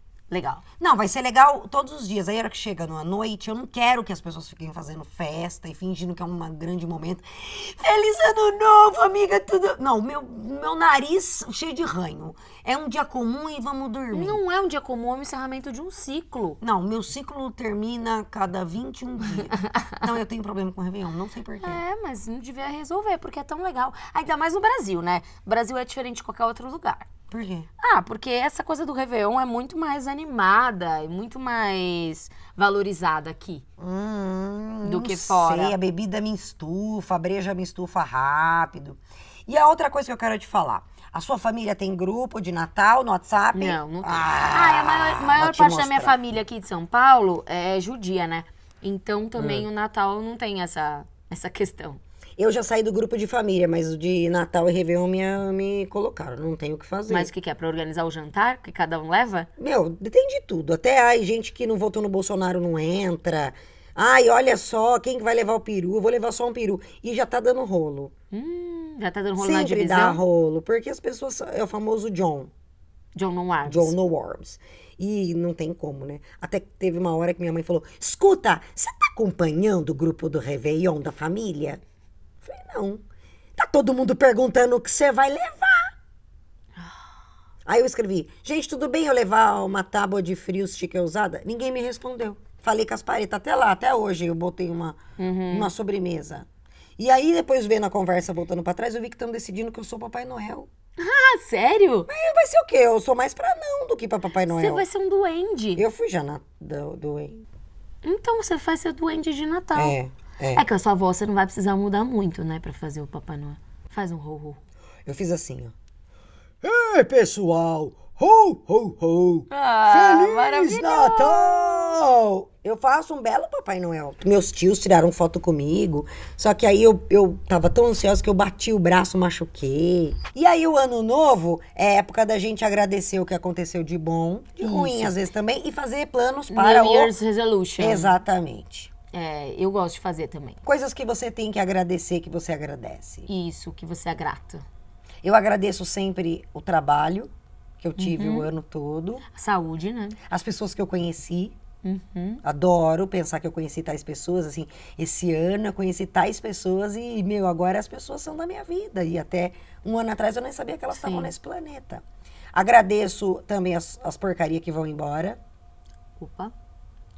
legal. Não, vai ser legal todos os dias. Aí a hora que chega numa noite, eu não quero que as pessoas fiquem fazendo festa e fingindo que é um grande momento. Feliz ano novo, amiga, tudo. Não, meu, meu nariz cheio de ranho. É um dia comum e vamos dormir. Não, Não é um dia comum, é um encerramento de um ciclo. meu ciclo termina a cada 21 dias. não, eu tenho problema com o Réveillon, não sei porquê. É, mas não devia resolver, porque é tão legal. Ainda mais no Brasil, né? O Brasil é diferente de qualquer outro lugar. Por quê? Ah, porque essa coisa do Réveillon é muito mais animada e muito mais valorizada aqui. Hum, Do não que fora. Sei, a bebida me estufa, a breja me estufa rápido. E a outra coisa que eu quero te falar. A sua família tem grupo de Natal no WhatsApp? Não, não tem. Ah, Ah, a maior, maior vou te parte da minha mostrar. família aqui de São Paulo é judia, né? Então também o Natal não tem essa, essa questão. Eu já saí do grupo de família, mas o de Natal e Réveillon me, me colocaram. Não tenho o que fazer. Mas o que, que é? Pra organizar o jantar que cada um leva? Meu, tem de tudo. Até ai, gente que não votou no Bolsonaro não entra. Ai, olha só, quem que vai levar o peru? Eu vou levar só um peru. E já tá dando rolo. Hum, já tá dando rolo na Sempre dá divisão? rolo, porque as pessoas... são- É o famoso John. John não arms. John No Worms. E não tem como, né? Até que teve uma hora que minha mãe falou: Escuta, você tá acompanhando o grupo do Réveillon da família? Eu falei: Não. Tá todo mundo perguntando o que você vai levar. Aí eu escrevi: Gente, tudo bem eu levar uma tábua de frios chique usada? Ninguém me respondeu. Falei com as paredes até lá, até hoje eu botei uma, Uhum. uma sobremesa. E aí, depois vendo a conversa voltando pra trás, eu vi que estão decidindo que eu sou Papai Noel. Ah, sério? Mas vai ser o quê? Eu sou mais pra não do que pra Papai Você Noel. vai ser um duende. Eu fui já na, do, do... Então você vai ser duende de Natal. É, é. É que a sua avó você não vai precisar mudar muito, né, pra fazer o Papai Noel. Faz um ho-ho. Eu fiz assim, ó. Ei, pessoal! Ho, ho, ho! Ah, Ah, Feliz Natal! Eu faço um belo Papai Noel. Meus tios tiraram foto comigo, só que aí eu, eu tava tão ansiosa que eu bati o braço, machuquei. E aí o ano novo é época da gente agradecer o que aconteceu de bom, de ruim às vezes também, e fazer planos para New o... Year's Resolution. Exatamente. É, eu gosto de fazer também. Coisas que você tem que agradecer, que você agradece. Isso, que você é grato. Eu agradeço sempre o trabalho que eu tive Uhum. o ano todo, A saúde, né? as pessoas que eu conheci. Uhum. Adoro pensar que eu conheci tais pessoas, assim, esse ano eu conheci tais pessoas e, meu, agora as pessoas são da minha vida. E até um ano atrás eu nem sabia que elas Sim. estavam nesse planeta. Agradeço também as, as porcarias que vão embora. Opa.